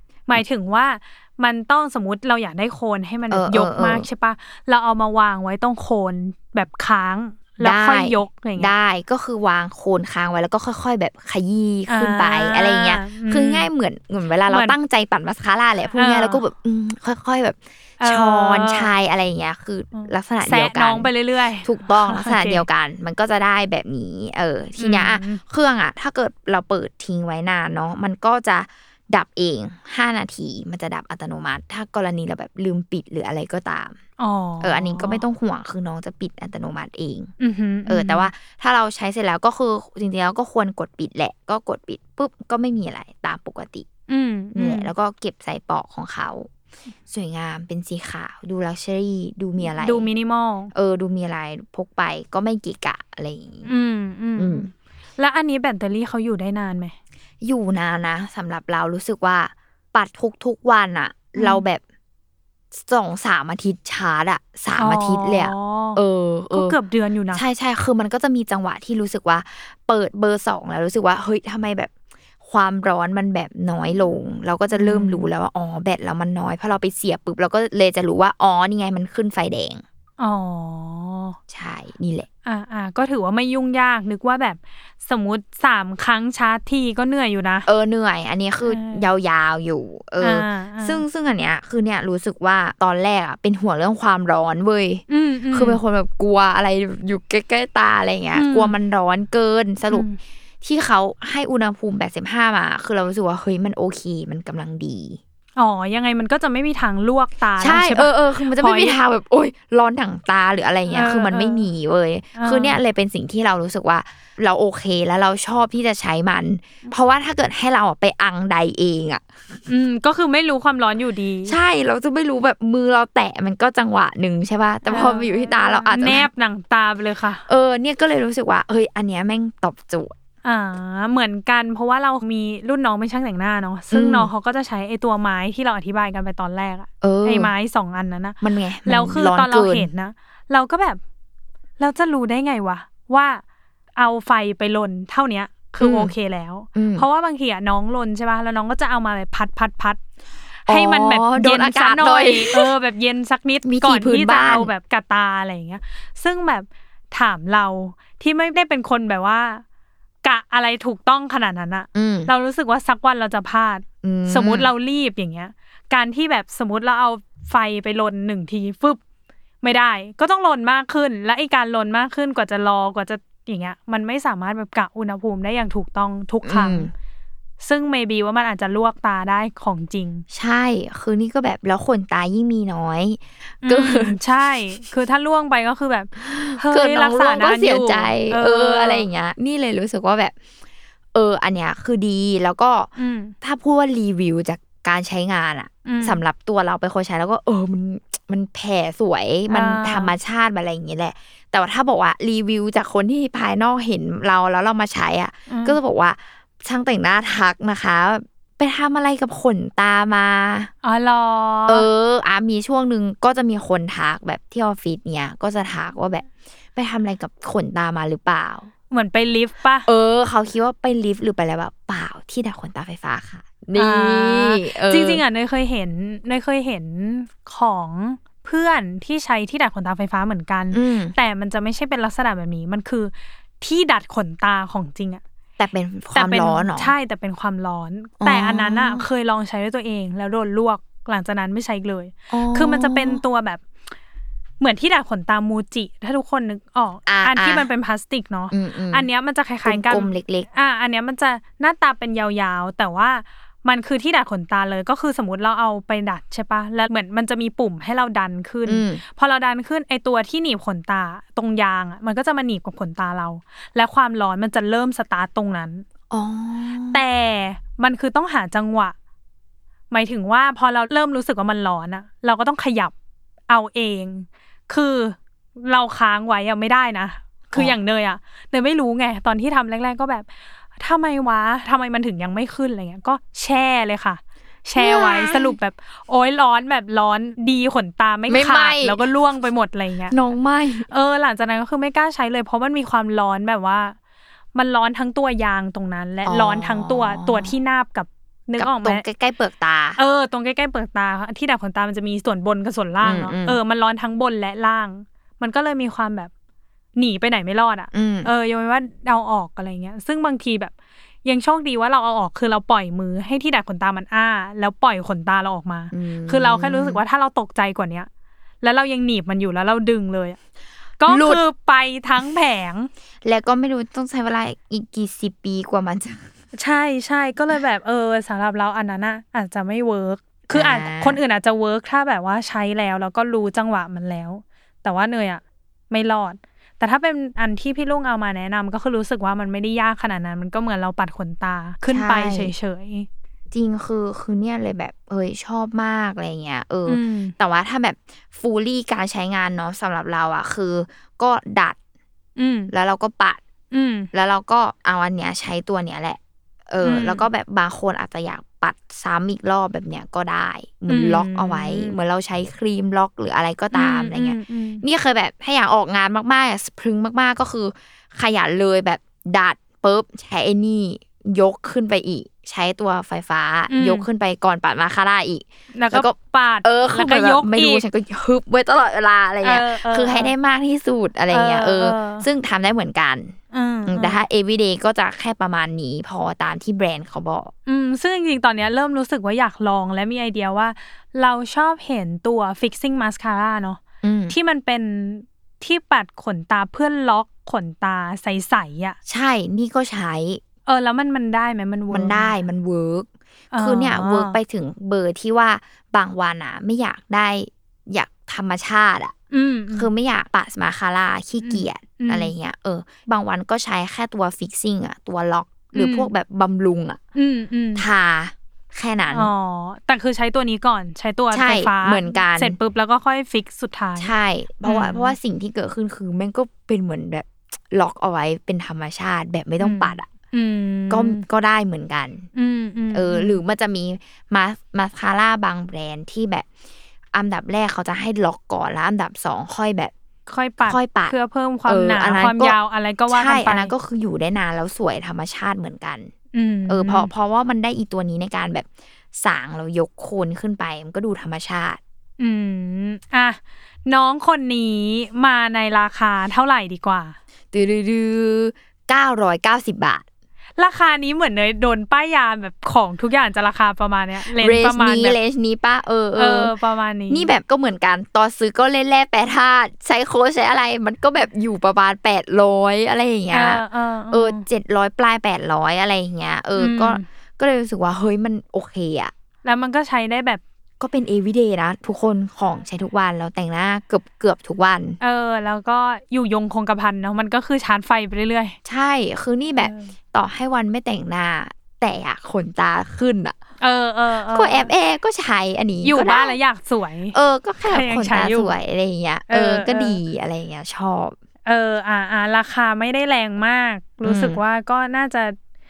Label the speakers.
Speaker 1: หมายถึงว่ามันต้องสมมติเราอยากได้โคนให้มัน
Speaker 2: เออเออย
Speaker 1: กมาก
Speaker 2: เออ
Speaker 1: ใช่ปะเราเอามาวางไว้ตรงโคนแบบค้าง แล้วค่อย
Speaker 2: ได้
Speaker 1: ยกอะไรอย่างเงี้ย
Speaker 2: ได้ก็คือวางโคนค้างไว้แล้วก็ค่อย ๆ แบบขยี้ขึ้นไป
Speaker 1: อ่า
Speaker 2: อะไรเงี้ย
Speaker 1: อืม
Speaker 2: คือง่ายเหมือนเหมือนเวลาเรา
Speaker 1: เหมือน
Speaker 2: ตั้งใจปั่นมาสคาร่าแหละพวกเนี้ย
Speaker 1: เออ
Speaker 2: แล้วก็แบบอืมค่อย ๆ แบบ
Speaker 1: เออ
Speaker 2: ช้อนชายอะไรเงี้ย คือลักษณะเดียว
Speaker 1: แซะ
Speaker 2: กัน
Speaker 1: น้องไปเรื่อยๆ
Speaker 2: ถูกต้องลักษณะ
Speaker 1: โอเค
Speaker 2: เดียวกัน มันก็จะได้แบบนี้ เออ ทีเนี้ยอะ
Speaker 1: อืม
Speaker 2: เครื่องอะถ้าเกิดเราเปิดทิ้งไว้นานเนาะมันก็จะดับเอง 5 นาที มันจะดับอัตโนมัติ ถ้ากรณีเราแบบลืมปิดหรืออะไรก็ตาม
Speaker 1: อ๋อ
Speaker 2: เออ อันนี้ก็ไม่ต้องห่วงคือน้องจะปิดอัตโนมัติเอง
Speaker 1: อือหื
Speaker 2: เออ แต่ว่าถ้าเราใช้เสร็จแล้วก็คือจริงๆแล้วก็ควรกดปิดแหละ ก็กดปิดปุ๊บก็ไม่มีอะไรตามปกติ
Speaker 1: อืมอื
Speaker 2: นี่
Speaker 1: ม
Speaker 2: แหละแล้วก็เก็บใส่ปลอกของเขา สวยงามเป็นสีขาว ดูลักชัวรี่ดูมีอะไร
Speaker 1: ดูมินิมอล
Speaker 2: เออ ดูมีอะไรพกไปก็ไม่กิกะอะไรอย่างงี้
Speaker 1: อืมอืม
Speaker 2: อืม
Speaker 1: แล้วอันนี้แบตเตอรี่เขาอยู่ได้นานไหม
Speaker 2: อยู่นานนะสำหรับเรารู้สึกว่า ปัดทุกทุกๆวันอะ
Speaker 1: อืม
Speaker 2: เราแบบสองสามอาทิตย์ชาร์จอะสามอาทิตย์เลยอะเออเอ
Speaker 1: ก็
Speaker 2: อ
Speaker 1: เกือบเดือนอยู่นะ
Speaker 2: ใช่ใช่คือมันก็จะมีจังหวะที่รู้สึกว่า เปิดเบอร์สองแล้วรู้สึกว่าเฮ้ยทำไมแบบความร้อนมันแบบน้อยลง เราก็จะเริ่ม
Speaker 1: อืม
Speaker 2: รู้แล้วว่าอ๋อแบตเรามันน้อยพอเราไปเสียบปุ๊บเราก็เลยจะรู้ว่าอ๋อนี่ไงมันขึ้นไฟแดง
Speaker 1: อ๋อ
Speaker 2: ใช่ นี่แหละ
Speaker 1: อ่าอ่าก็ถือว่าไม่ยุ่งยากนึกว่าแบบสมมติสามครั้งชาร์จทีก็เหนื่อยอยู่นะ
Speaker 2: เออเหนื่อย อันนี้คือ
Speaker 1: เอย
Speaker 2: า
Speaker 1: อ
Speaker 2: วๆอยู่ เอออ
Speaker 1: อ่า
Speaker 2: ซึ่งซึ่งอันเนี้ยคือเนี่ยรู้สึกว่าตอนแรกอ่ะเป็นห่วงเรื่องความร้อนเว้ย
Speaker 1: อืมม
Speaker 2: คือเป็นคนแบบกลัวอะไรอยู่ใกล้ๆตาอะไรเงี้ย
Speaker 1: อืม
Speaker 2: กลัวมันร้อนเกินสรุป
Speaker 1: อืม
Speaker 2: ที่เขาให้อุณหภูมิ 85 มา คือเรารู้สึกว่าเฮ้ยมันโอเค มันกำลังดี
Speaker 1: อ๋อ ยังไงมันก็จะไม่มีทางลวกตา
Speaker 2: ใช่
Speaker 1: แล้วปะ
Speaker 2: เออเออคือมันจะไม่มี
Speaker 1: พอย
Speaker 2: ทางแบบ โอ๊ย ร้อนถังตาหรืออะไรเงี้ย
Speaker 1: เออ
Speaker 2: คือมันไม่มีเว้ย
Speaker 1: เออ
Speaker 2: คือเนี่ยเลยเป็นสิ่งที่เรารู้สึกว่า เราโอเคแล้วเราชอบที่จะใช้มัน เพราะว่าถ้าเกิดให้เราอะไปอังใดเองอ่ะ
Speaker 1: อืมก็คือไม่รู้ความร้อนอยู่ดี
Speaker 2: ใช่ เราจะไม่รู้แบบมือเราแตะมันก็จังหวะหนึ่งใช่ป่ะ แต่พอมาอยู่ที่ตาเราอาจจะ
Speaker 1: แนบหนังตาไปเลยค่ะ
Speaker 2: เออ เนี่ยก็เลยรู้สึกว่า เฮ้ย อันเนี้ยแม่งตอบโจทย์
Speaker 1: อ่า เหมือนกันเพราะว่าเรามีรุ่นน้องเป็นช่างแต่งหน้าเนาะซึ่ง
Speaker 2: อืม
Speaker 1: น้องเขาก็จะใช้ไอตัวไม้ที่เราอธิบายกันไปตอนแรกอะ
Speaker 2: เออ
Speaker 1: ไอไม้สองอันนั้นนะ
Speaker 2: มันไงมัน
Speaker 1: แล้วคือ
Speaker 2: ร้
Speaker 1: ตอนเรา
Speaker 2: กิ
Speaker 1: เห็นนะ เราก็แบบ เราจะรู้ได้ไงวะ ว่าเอาไฟไปลนเท่าเนี้ย คือ
Speaker 2: ม
Speaker 1: อโอเคแล้ว
Speaker 2: อืม
Speaker 1: เพราะว่าบางทีอะน้องลนใช่ป่ะแล้วน้องก็จะเอามาแบบพัดพัดพัด
Speaker 2: อ๋อ
Speaker 1: ให้มันแบบ
Speaker 2: โด
Speaker 1: เย็
Speaker 2: น
Speaker 1: น
Speaker 2: อา
Speaker 1: สั
Speaker 2: กาศ
Speaker 1: กห
Speaker 2: หน่
Speaker 1: น่
Speaker 2: อ
Speaker 1: อย ย เออ แบบเย็นสักนิด
Speaker 2: วิธี
Speaker 1: ก่อน
Speaker 2: พื้น
Speaker 1: ที่จะ
Speaker 2: บ้าน
Speaker 1: เอาแบบกระตาอะไรอย่างเงี้ย ซึ่งแบบถามเราที่ไม่ได้เป็นคนแบบว่า กะอะไรถูกต้องขนาดนั้นอะ
Speaker 2: อืม
Speaker 1: เรารู้สึกว่าสักวันเราจะพลาด
Speaker 2: อื
Speaker 1: สมมติเรารีบอย่างเงี้ย การที่แบบสมมติเราเอาไฟไปลนหนึ่งทีฟึบไม่ได้ ก็ต้องลนมากขึ้น และไอการลนมากขึ้นกว่าจะรอกว่าจะอย่างเงี้ย มันไม่สามารถแบบกะอุณหภูมิได้อย่างถูกต้องทุกครั้ง
Speaker 2: อืม
Speaker 1: ซึ่ง maybe ว่ามันอาจจะลวกตาได้ของจริง
Speaker 2: ใช่ คือนี่ก็แบบแล้วขนตายิ่งมีน้อย เกิด
Speaker 1: อืมใช่ คือถ้าล่วงไปก็คือแบบเฮ้
Speaker 2: เกิด
Speaker 1: ย
Speaker 2: น้
Speaker 1: รั
Speaker 2: อก ง
Speaker 1: ษา
Speaker 2: ร่วงก็
Speaker 1: นาน
Speaker 2: เสี
Speaker 1: อย ยู่
Speaker 2: ใจ เออ อะไรอย่างเงี้ย นี่เลยรู้สึกว่าแบบ เออ อันเนี้ยคือดี แล้วก็
Speaker 1: อืม
Speaker 2: ถ้าพูดว่ารีวิวจากการใช้งานอะ
Speaker 1: อืม
Speaker 2: สำหรับตัวเราเป็นคนใช้แล้วก็เออ มัน มันแผ่สวย มัน
Speaker 1: อ่า
Speaker 2: ธรรมชาติอะไรอย่างเงี้ยแหละ แต่ว่าถ้าบอกว่ารีวิวจากคนที่ภายนอกเห็นเราแล้วเรามาใช้อ่ะ
Speaker 1: อืม
Speaker 2: ก็จะบอกว่าช่างแต่งหน้าทักนะคะ ไปทำอะไรกับขนตามา
Speaker 1: อ๋อเหรอ
Speaker 2: เอออ่ะมีช่วงหนึ่งก็จะมีคนทักแบบที่ออฟฟิศเนี่ย ก็จะทักว่าแบบ ไปทำอะไรกับขนตามาหรือเปล่า
Speaker 1: เหมือนไปลิฟต์ป่ะ
Speaker 2: เออ เขาคิดว่าไปลิฟต์หรือไปอะไรแบบเปล่าที่ดักขนตาไฟฟ้าค่ะ นี่เออ
Speaker 1: จริงๆอ่ะเนยเคยเห็นเนยเคยเห็นของเพื่อนที่ใช้ที่ดัดขนตาไฟฟ้าเหมือนกัน
Speaker 2: อืม
Speaker 1: แต่มันจะไม่ใช่เป็นลักษณะแบบนี้ มันคือที่ดัดขนตาของจริงอ่ะ
Speaker 2: แต่เป็นค
Speaker 1: แต่
Speaker 2: วาม
Speaker 1: เป็น
Speaker 2: ร้อนเหรอ
Speaker 1: ใช่แต่เป็นความร้อน
Speaker 2: อ๋อ
Speaker 1: แต่อันนั้นอ่ะเคยลองใช้ด้วยตัวเอง แล้วโดนลวกหลังจากนั้นไม่ใช้อีกเลย คือมันจะเป็นตัวแบบเหมือนที่ดัดขนตามูจิ ถ้าทุกคนนึกออก
Speaker 2: อ่า
Speaker 1: อันที่
Speaker 2: อ่ามั
Speaker 1: มันเป็นพลาสติกเนาะ
Speaker 2: มม
Speaker 1: อันเนี้ยมันจะคล้ายๆกัน
Speaker 2: กลมๆเล็ก
Speaker 1: อ่ะอันเนี้ยมันจะหน้าตาเป็นยาวๆ แต่ว่ามันคือที่ดัดขนตาเลยก็คือสมมติเราเอาไปดัดใช่ปะแล้วเหมือนมันจะมีปุ่มให้เราดันขึ้น
Speaker 2: อืม
Speaker 1: พอเราดันขึ้นไอตัวที่หนีบขนตาตรงยางอ่ะมันก็จะมาหนีบกับขนตาเรา และความร้อนมันจะเริ่มสตาร์ตตรงนั้น
Speaker 2: ๆอ๋อ
Speaker 1: แต่มันคือต้องหาจังหวะ หมายถึงว่าพอเราเริ่มรู้สึกว่ามันร้อนอะเราก็ต้องขยับเอาเอง คือเราค้างไว้อะไม่ได้นะ คืออย่างเนยอะเนยไม่รู้ไง ตอนที่ทำแรก ๆ ก็แบบทำไมวะทำไมมันถึงยังไม่ขึ้นอะไรเงี้ย ก็แช่เลยค่ะ แช่ไว้สรุปแบบ โอ๊ยร้อนแบบร้อนดีขนตาไม่ขาดแล้วก็ล่วงไปหมดอะไรเงี้ย
Speaker 2: น้องไม่
Speaker 1: เออหลังจากนั้นก็คือไม่กล้าใช้เลย เพราะมันมีความร้อนแบบว่า มันร้อนทั้งตัวยางตรงนั้น และ
Speaker 2: อ๋อ
Speaker 1: ร้อนทั้งตัวตัวที่นาบกับนึกออกไห
Speaker 2: ต
Speaker 1: ม
Speaker 2: รงใกล้ๆเปลือกตา
Speaker 1: เออตรงใกล้ๆเปลือกตาที่ดับขนตามันจะมีส่วนบนกับส่วนล่างเนาะ
Speaker 2: อืมอืม
Speaker 1: เออมันร้อนทั้งบนและล่าง มันก็เลยมีความแบบ หนีไปไหนไม่รอดอ่ะ
Speaker 2: อืม
Speaker 1: เออยกเว้นว่าเอาออกอะไรเงี้ย ซึ่งบางทีแบบ ยังโชคดีว่าเราเอาออกคือเราปล่อยมือให้ที่ดัดขนตามันอ้า แล้วปล่อยขนตาเราออกมา
Speaker 2: ม
Speaker 1: คือเราแค่รู้สึกว่าถ้าเราตกใจกว่าเนี้ย แล้วเรายังหนีบมันอยู่แล้วเราดึงเลยอะก็คือไปทั้งแผง
Speaker 2: แล้วก็ไม่รู้ต้องใช้เวลาอีกกี่สิบปีกว่ามันจะ
Speaker 1: ใช่ใช่ก็เลยแบบเออสำหรับเราอันนั้นอะอาจจะไม่เวิร์กคืออาจ
Speaker 2: อ่า
Speaker 1: คนอื่นอาจจะเวิร์กถ้าแบบว่าใช้แล้วแล้วก็รู้จังหวะมันแล้ว แต่ว่าเนยอะไม่รอด แต่ถ้าเป็นอันที่พี่ลุงเอามาแนะนำก็คือรู้สึกว่ามันไม่ได้ยากขนาดนั้น มันก็เหมือนเราปัดขนตาขึ้นไปเฉย
Speaker 2: จริงคือคือเนี่ยเลยแบบเอ้ยชอบมากอะไรเงี้ยเออ
Speaker 1: ๆ
Speaker 2: อ
Speaker 1: อืม
Speaker 2: แต่ว่าถ้าแบบฟูลี่การใช้งานเนาะสำหรับเราอะคือก็ดัด
Speaker 1: อืม
Speaker 2: แล้วเราก็ปัด
Speaker 1: อืม
Speaker 2: แล้วเราก็เอาอันเนี้ยใช้ตัวเนี้ยแหละ เอออ
Speaker 1: ม
Speaker 2: แล้วก็แบบบางคนอาจจะอยากปัดซ้ำอีกรอบแบบเนี้ยก็ได้เหมือน
Speaker 1: อืม
Speaker 2: ล็อกเอาไว้ เหมือนเราใช้ครีมล็อกหรืออะไรก็ตามอะไรเงี้ย
Speaker 1: ม
Speaker 2: นี่เคยแบบถ้าอยากออกงานมากๆอะสะพรึงมากๆก็คือ ขยันเลยแบบดัดปุ๊บใช้ไอ้นี่ ยกขึ้นไปอีก ใช้ตัวไฟฟ้า ยกขึ้นไปก่อนปัดมาคาร่าอีก
Speaker 1: แล้ว
Speaker 2: แล้วก็
Speaker 1: ก็ปาด
Speaker 2: เออคื
Speaker 1: แล้
Speaker 2: อ
Speaker 1: ว
Speaker 2: แบ
Speaker 1: ก็
Speaker 2: บ
Speaker 1: ยก
Speaker 2: ไม่
Speaker 1: อี
Speaker 2: รู้
Speaker 1: ก
Speaker 2: ฉันก็ฮึบไว้ตลอดเวลาอะไรเงี้ย
Speaker 1: เออเออ
Speaker 2: คือให้ได้มากที่สุดอะไรเงี้ย เอ
Speaker 1: เออ
Speaker 2: อ
Speaker 1: เออ
Speaker 2: ซึ่งทำได้เหมือนกัน
Speaker 1: อืมอืม
Speaker 2: แต่ถ้า everyday ก็จะแค่ประมาณนี้พอตามที่แบรนด์เขาบอก
Speaker 1: อืมซึ่งจริงๆ ตอนเนี้ยเริ่มรู้สึกว่าอยากลองและมีไอเดียว่า เราชอบเห็นตัว fixing mascara เนอะ
Speaker 2: อืม
Speaker 1: ที่มันเป็นที่ปัดขนตาเพื่อล็อกขนตาใสๆอ่ะ
Speaker 2: ใช่ นี่ก็ใช้
Speaker 1: เออ แล้วมันมันได้ไหมมันเวิร์ก
Speaker 2: มันได้ มันเวิร์ก คือเนี่ยเวิร์กไปถึงเบอร์ที่ว่าบางวันอ่ะ ไม่อยากได้อยากธรรมชาติอ่ะ
Speaker 1: อืม
Speaker 2: คือไม่อยากปะสมาคาราขี้เกียจ
Speaker 1: อืม
Speaker 2: อะไรเงี้ย เออ บางวันก็ใช้แค่ตัว fixing อ่ะ ตัวล็อก หรืออ
Speaker 1: ม
Speaker 2: พวกแบบบำรุงอ่ะ
Speaker 1: อืมอืม
Speaker 2: ทาแค่นั้น
Speaker 1: อ๋อ แต่คือใช้ตัวนี้ก่อนใช้ตัว
Speaker 2: ใช่
Speaker 1: ไฟฟ้า
Speaker 2: เหมือนกัน
Speaker 1: เสร็จปุ๊บแล้วก็ค่อยฟิกสุดท้าย
Speaker 2: ใช่ เพราะว่า
Speaker 1: อืม
Speaker 2: เพราะว่าสิ่งที่เกิดขึ้นคือแม่งก็เป็นเหมือนแบบล็อกเอาไว้เป็นธรรมชาติแบบไม่ต้อง
Speaker 1: อืม
Speaker 2: ปัดอ่ะ
Speaker 1: อืม
Speaker 2: ก็ก็ได้เหมือนกัน
Speaker 1: อืมอืม
Speaker 2: เออหรือมันจะมีมามาคาร่าบางแบรนด์ที่แบบ อันดับแรกเขาจะให้ล็อกก่อนแล้ว อันดับสองค่อยแบบ
Speaker 1: ค่อยปัด
Speaker 2: ค่อยปัด
Speaker 1: เพื่อเพิ่มความ
Speaker 2: เออ
Speaker 1: หนา
Speaker 2: อันนั้น
Speaker 1: ความ
Speaker 2: ก็
Speaker 1: ยาวอะไรก็ว่ากั
Speaker 2: ใช่
Speaker 1: นไป
Speaker 2: อันนั้นก็คืออยู่ได้นานแล้วสวยธรรมชาติเหมือนกัน
Speaker 1: ม
Speaker 2: เออเพราะเพราะว่ามันได้อีตัวนี้ในการแบบสางเรายกโคนขึ้นไปมันก็ดูธรรมชาติ
Speaker 1: อืม อ่ะ น้องคนนี้มาในราคาเท่าไหร่ดีกว่า
Speaker 2: ดื้อเก้าร้อยเก้าสิบบาท
Speaker 1: ราคานี้เหมือนเนยโดนป้ายยาแบบของทุกอย่างจะราคาประมาณเนี้ยเลน
Speaker 2: เรน
Speaker 1: ประมาณ
Speaker 2: นี้
Speaker 1: แบบ
Speaker 2: เรนนี้ป้าเออ
Speaker 1: เออประมาณนี้
Speaker 2: นี่แบบก็เหมือนกันตอนซื้อก็เล่นแร่แปรธาตุใช้โค้ดใช้อะไร มันก็แบบอยู่ประมาณแปดร้อยอะไรอย่างเงี้ย
Speaker 1: เออเออ
Speaker 2: เออเจ็ดร้อยปลายแปดร้อยอะไรอย่างเงี้ยเอออ
Speaker 1: ม
Speaker 2: ก็ก็เลยรู้สึกว่าเฮ้ยมันโอเคอ่ะ
Speaker 1: แล้วมันก็ใช้ได้แบบ
Speaker 2: ก็เป็น everyday นะ ทุกคนของใช้ทุกวันเราแต่งหน้าเกือบเกือบทุกวัน
Speaker 1: เออ แล้วก็อยู่ยงคงกระพันเนาะมันก็คือชาร์จไฟไปเรื่อย
Speaker 2: ใช่คือนี่แบบต่อให้วันไม่แต่งหน้า แต่อยากขนตาขึ้นอ่ะ
Speaker 1: ๆ เออเออเ
Speaker 2: ก็แอบแอบก็ใช้อันนี้
Speaker 1: อยู่
Speaker 2: ก็ได้
Speaker 1: บ้านแล้วอยากสวย
Speaker 2: เออ ก็แค่แบบ
Speaker 1: ก็ยัง
Speaker 2: ขน
Speaker 1: ใช้
Speaker 2: ตา
Speaker 1: อยู่
Speaker 2: สวยอะไรอย่างเงี้ย
Speaker 1: เอ
Speaker 2: เอ
Speaker 1: อ
Speaker 2: อ ก็
Speaker 1: เออ
Speaker 2: ดีอะไรอย่างเงี้ยชอบ
Speaker 1: เออ อ่าอ่าราคาไม่ได้แรงมาก รู้สึก
Speaker 2: อืม
Speaker 1: ว่าก็น่าจะ